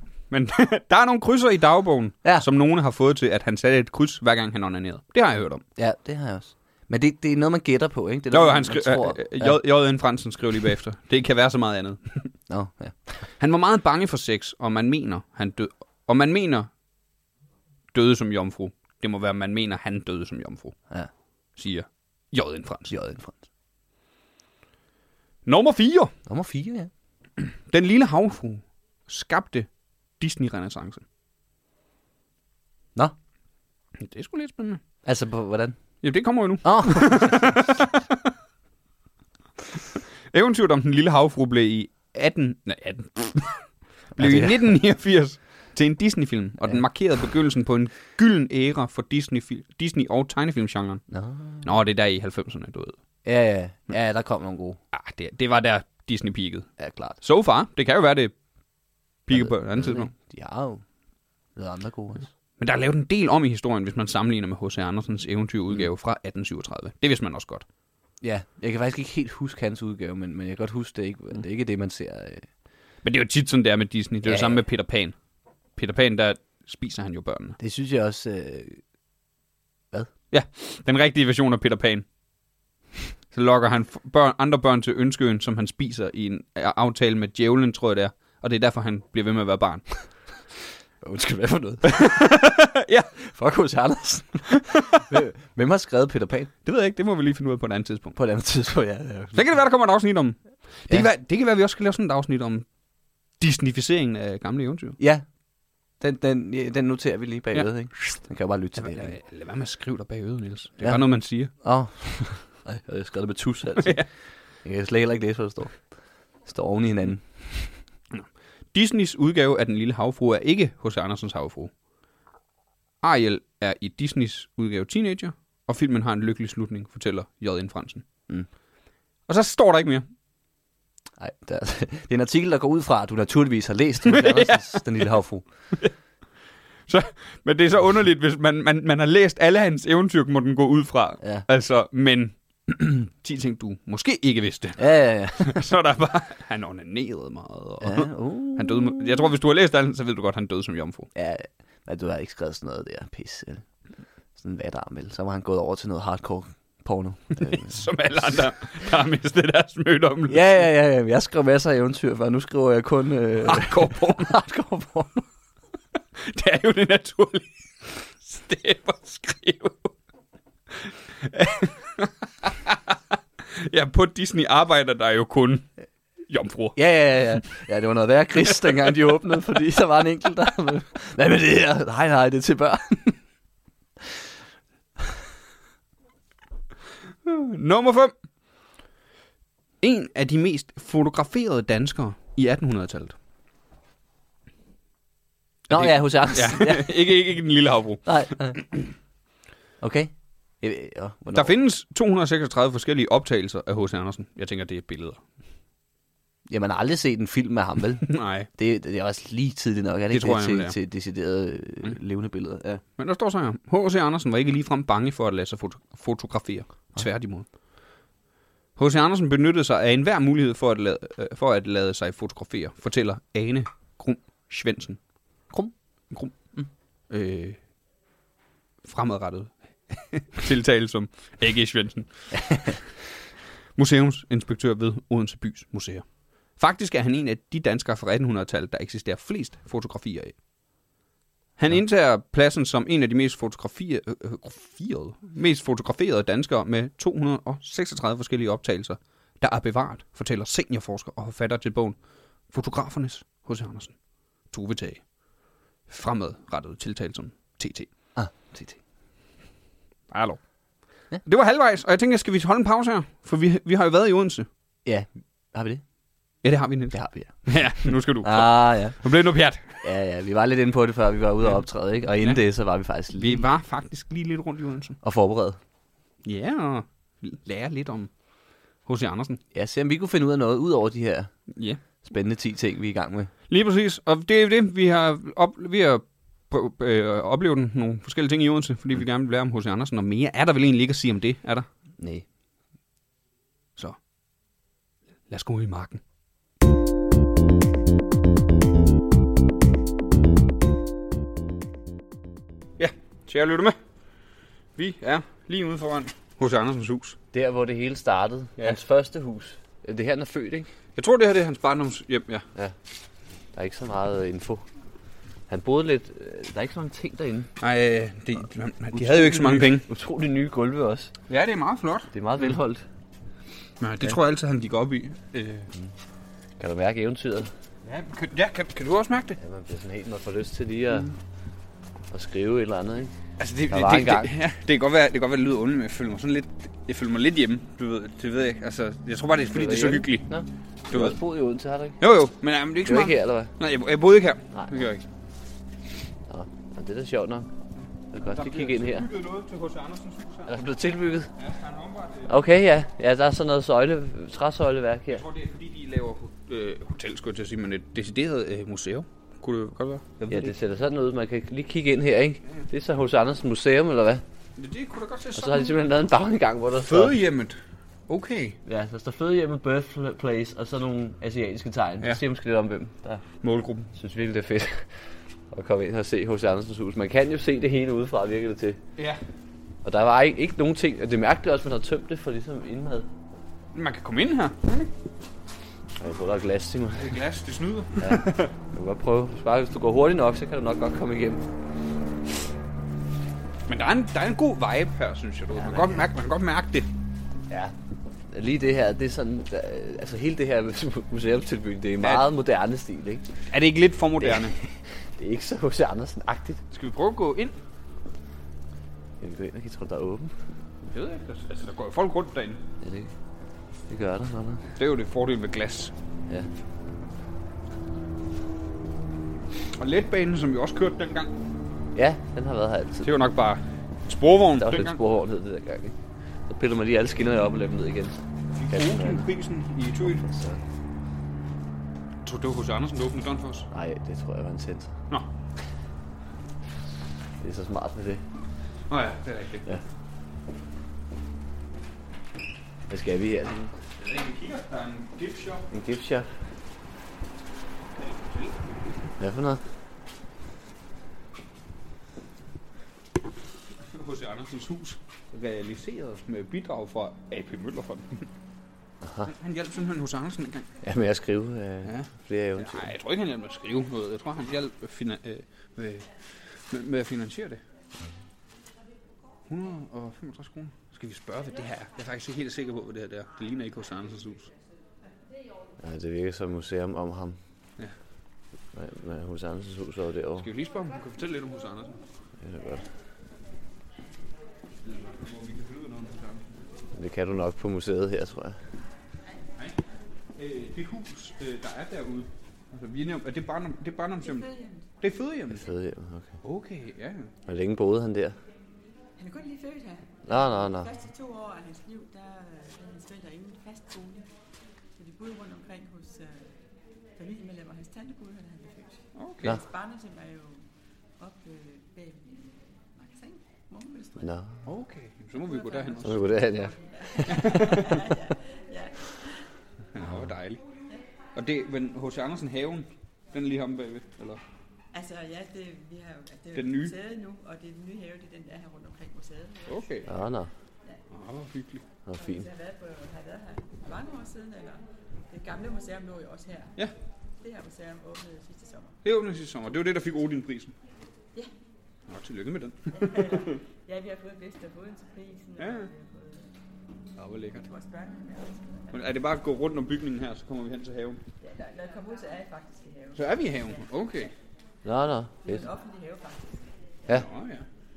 Men der er nogle krydser i dagbogen, ja. Ja. som nogen har fået til, at han satte et kryds, hver gang han onanerede. Det har jeg hørt om. Ja, det har jeg også. Men det, det er noget, man gætter på, ikke? Det er Jo, jo, noget, man- han man skrev, tror. ja. øh, J.N. Fransen skrev lige bagefter. Det kan være så meget andet. Nå, ja. Han var meget bange for sex, og man mener, han død, og man mener døde som jomfru. Det må være, man mener, han døde som jomfru, ja. siger J.N. Fransen. J. Frans. Nummer 4. Nummer 4, ja. Den lille havfru skabte Disney-renaissance. Nå, Det er sgu lidt spændende. altså på, hvordan? Ja, det kommer jo nu. Åh, oh, Eventyret om den lille havfru blev i 18... Nej, 18. blev i det er- 1989 til en Disney-film, og den Ja. markerede begyndelsen på en gylden æra for Disney, Disney og tegnefilmgenren. nå. Nå, det er der i 90'erne, du ved. Ja, ja, ja, der kom nogle gode. Ah, det, det var der Disney peakede. Ja, klart. So far. Det kan jo være, det Jeg piker ved- på et andet jeg ved tidspunkt. ikke. De har jo lavet andre gode også. Men der er lavet en del om i historien, hvis man sammenligner med H.C. Andersens eventyrudgave fra 1837. Det vidste man også godt. Ja, jeg kan faktisk ikke helt huske hans udgave, men, men jeg kan godt huske, det er ikke, det er ikke det, man ser. Øh. Men det er jo tit sådan, det er med Disney. Det er jo Ja, det samme ja. med Peter Pan. Peter Pan, der spiser han jo børnene. Det synes jeg også... Øh, Den rigtige version af Peter Pan. Så lokker han f- børn, andre børn til ønskeøen, som han spiser i en a- aftale med djævlen, tror jeg det er. Og det er derfor, han bliver ved med at være barn. Undskyld, hvad for noget? Ja. Fuck hos Andersen. Hvem- Hvem har skrevet Peter Pan Det ved jeg ikke, det må vi lige finde ud af på et andet tidspunkt. på et andet tidspunkt? Ja, ja. Så kan det være, der kommer et afsnit om... Det, Ja. kan være, det kan være, vi også skal lave sådan et afsnit om Disneyficeringen af gamle eventyr. ja. Den, den, ja, den noterer vi lige bagved, ja. ikke? Den kan jo bare lytte til Lad, det. ikke? lad, lad være med at skrive dig bag øret, Niels. Det er ja. Ja. bare noget, man siger. Åh. Oh. Ej, jeg havde skrevet det med tus, altså. ja. Jeg kan slet heller ikke læse, hvad der står. Det står oven i hinanden. Disneys udgave af Den Lille Havfru er ikke hos Andersens Havfru. Ariel er i Disneys udgave teenager, og filmen har en lykkelig slutning, fortæller J.N. Fransen. Mm. Og så står der ikke mere. Nej, der, det er en artikel, der går ud fra, at du naturligvis har læst H.C. Andersens Den Lille Havfru. Men det er så underligt, hvis man, man, man har læst alle hans eventyr, må den gå ud fra. Ja. Altså, men 10 ting, du måske ikke vidste. Ja, ja, ja. så er der bare, han onanerede meget. Og ja, uh. han døde, med- jeg tror, hvis du har læst alt, så ved du godt, at han døde som jomfru. Ja, men du har ikke skrevet sådan noget der, pis. Eller? Sådan en vatarm, vel? Så var han gået over til noget hardcore porno. Det- Som alle andre, der har mistet deres mødom. ja, ja, ja, ja. Jeg skrev masser af eventyr før. Nu skriver jeg kun øh, Hardcore porno. hardcore porno. Det er jo det naturlige step at skrive. ja, på Disney arbejder der jo kun jomfruer. Ja, ja, ja, ja. Ja, det var noget værre gris, dengang de åbnede, fordi der var en enkelt der. Hvad med det her? Nej, nej, det er til børn. Nummer 5. En af de mest fotograferede danskere i 1800-tallet. Nå det- ja, hos Andersen. Ja. Ja, ikke, ikke, ikke den lille havfru. Nej. nej. Okay. Jeg ved- Ja, hvornår? Der findes 236 forskellige optagelser af H.C. Andersen. Jeg tænker, det er billeder. Ja, man har aldrig set en film af ham, vel? Nej, Det, det er også lige tidligt nok, er Det det, Mm. ikke tror det, jeg til, nemlig, ja. til deciderede øh, levende billeder? Ja. men der står så her. H.C. Andersen var ikke ligefrem bange for at lade sig foto- fotografere. Tværtimod. H.C. Andersen benyttede sig af enhver mulighed for at lade, øh, for at lade sig fotografere, fortæller Ane Grum Svendsen. Grum? Grum. Mm. Øh, fremadrettet tiltale som A.G. Svendsen. Museumsinspektør ved Odense Bys Museer. Faktisk er han en af de danskere fra 1800-tallet, der eksisterer flest fotografier af. Han ja. indtager pladsen som en af de mest fotografier- øh, øh, graferede- mest fotograferede danskere med 236 forskellige optagelser, der er bevaret, fortæller seniorforsker og forfatter til bogen Fotografernes H.C. Andersen. Tove Tage. Fremadrettet tiltalt som TT. Ah, tit. Hallo. Ja. Ja. Det var halvvejs, og jeg tænker, skal vi holde en pause her? For vi, vi har jo været i Odense. Ja, har vi det? Ja, det har vi, Niels. Det Ja, har vi, ja. ja nu skal du. Ah, ja. Nu bliver det noget pjat. Ja, ja, vi var lidt inde på det, før vi var ude og Ja. optræde, ikke? Og inden Ja. det, så var vi faktisk lige Vi var faktisk lige lidt rundt i Odense. og forberede. Ja, og lære lidt om H.C. Andersen. Ja, se om vi kunne finde ud af noget, ud over de her Ja. spændende 10 ting, vi er i gang med. Lige præcis, og det er jo det, vi har, op, vi har prø- øh, oplevet nogle forskellige ting i Odense, fordi vi gerne vil lære om H.C. Andersen og mere. Er der vel egentlig ikke at sige om det, er der? Nej. Så lad os gå ud i marken. Ja, til at lytte med. Vi er lige ude foran H.C. Andersens hus. Der, hvor det hele startede. Ja. Hans første hus. Ja, Det her, han er født, ikke? Jeg tror, det her det er hans barndomshjem, ja. Der er ikke så meget øh, info. Han boede lidt... øh, Der er ikke så mange ting derinde. Nej, de, øh, de havde jo ikke så mange penge. Mm. Utrolig nye gulve også. Ja, det er meget flot. Det er meget velholdt. Nej, det tror jeg altid, han gik op i. Øh, Kan du mærke eventyret? Ja, kan, ja kan, kan du også mærke det? Ja, man bliver sådan helt, man får lyst til lige at, mm. at skrive et eller andet, ikke? Altså, det, Der det, var det, engang. det, ja, det kan godt være, det kan godt være, det lyder ondt, men jeg føler mig sådan lidt, jeg føler mig lidt hjemme, du ved, det ved jeg ikke. Altså, jeg tror bare, det er fordi, det er så hyggeligt, Nå, du du har ved. også boet i Odense, har du ikke? Jo, jo, men jamen, det er ikke Det så var meget. ikke her, eller hvad? Nej, jeg, jeg boede ikke her. Nej. Det gør jeg ikke. Nå, men det er da sjovt nok. Jeg kan også lige kigge ind her. bygget noget til H.C. Andersens hus her. Er der blevet tilbygget? Ja, han har omvendt, øh, Okay, ja. Ja, der er sådan noget søjle, træsøjleværk her. jeg tror, det er fordi, de laver øh, hotel, skulle jeg til at sige, men et decideret øh, museum. Kunne det godt være? Jeg ved Ja, det, det ser da sådan ud. Man kan lige kigge ind her, ikke? Det er så hos Andersen Museum, eller hvad? ikke. det, det kunne da godt se Og så har sådan. de ud. simpelthen lavet en bagindgang, hvor der står... Fødehjemmet. Okay. Ja, der står fødehjemme, birthplace og så nogle asiatiske tegn. Ja. Ja. Det siger måske lidt om, hvem der Målgruppen. synes virkelig, det er fedt at komme ind og se hos Andersens hus. Man kan jo se det hele udefra, virker det til. Ja. Og der var ikke, ikke nogen ting, og det mærkte jeg også, at man har tømt det for ligesom indmad. Man kan komme ind her. Og jeg tror, der er glas, Simon. Det er glas, det snyder. Du kan godt prøve. Bare hvis du går hurtigt nok, så kan du nok godt komme igennem. Men der er, en, der er en god vibe her, synes jeg. Du. Man, kan godt mærke, man kan godt mærke det. Ja. Lige det her, det er sådan, der, altså hele det her museumstilbygning, det er meget moderne stil, ikke? Er det ikke lidt for moderne? Det er ikke så H.C. Andersen-agtigt. Skal vi prøve at gå ind? Jeg vil gå ind og kigge, tror du, der er åben. Jeg ved ikke. der- Altså, der går jo folk rundt derinde. Ja, det, det gør der, sådan Det er jo det fordel ved glas. Ja. Og letbanen, som vi også kørte dengang. Ja, den har været her altid. Det var nok bare sporvogn Der var lidt dengang. sporhård ned det der gang, ikke? Så pillede man lige alle skinnerne op og lavede dem ned igen. Prisen i 2001. Så, Tror du, det var H.C. Andersen, der åbnede døren for os? nej, det tror jeg var en tændt. Nå, Det er så smart med det. Nå ja, det er rigtigt. Ja. Hvad skal vi her? Jeg ved ikke, vi kigger. Der er en gift shop. En gift shop? Hvad for noget? H.C. Andersens hus realiseres med bidrag fra AP Møllerfonden. Han, han hjalp simpelthen hos Andersen engang. Ja, med at skrive øh, ja. Ja. flere eventyr. Nej, jeg tror ikke, han hjalp med at skrive noget. Jeg tror, han hjalp med, fina- øh, med, med, med at finansiere det. 165 kroner. Skal vi spørge, hvad det her er? Jeg er faktisk ikke helt sikker på, hvad det her det er. Det ligner ikke hos Andersens hus. Nej, det virker som et museum om ham. Ja. Nej, men hos Andersens hus var jo derovre. Skal vi lige spørge, om han kan fortælle lidt om hos Andersen? Det er godt. Hvor vi kan finde ud af noget om hos Andersen. Men Det kan du nok på museet her, tror jeg. Nej. Øh, det hus, øh, der er derude, altså, vi er, nævnt- er det barnum, det er barndomshjemmet? Det er fødehjemmet. Fødehjem, okay. Okay, ja. Hvor længe boede han der? Han er kun lige født her. Nå, nå, nå. De første to år af hans liv, der øh, havde hans forældre ingen fast bolig. Så de boede rundt omkring hos øh, familiemedlemmer. Hans tante boede her, da han blev født. Okay. Nå. Hans barndomshjem er jo op øh, bag øh, magasin, morgenmønstret. Nå, Okay, så må vi gå derhen så også. er det goddag, ja. ja, ja, ja. Ja, hvor dejligt. Og det, men H.C. Andersen haven, den er lige ham bagved, eller? Altså ja, det, vi har jo, altså, det er Den jo nye. museet nu, og det er den nye have, det er den der her rundt omkring museet. Okay. Nå, nå. Ah, hvor hyggeligt. Nå, fint. Jeg har været, på, har været her for mange år siden, eller det gamle museum lå jo også her. Ja. Det her museum åbnede sidste sommer. Det åbnede sidste sommer. Det var det, der fik Odin-prisen. Ja. Nå, tillykke med den. Ja, vi har fået Vester til prisen. Ja, ja. Og, vi har fået, Ja, hvor lækkert. øh, vores børn. Men er det bare at gå rundt om bygningen her, så kommer vi hen til haven? Ja, når- når jeg kommer ud, så er jeg faktisk i haven. Så er vi i haven. Okay. Nå, nå. Det er Fedt. en offentlig have faktisk. Nå ja.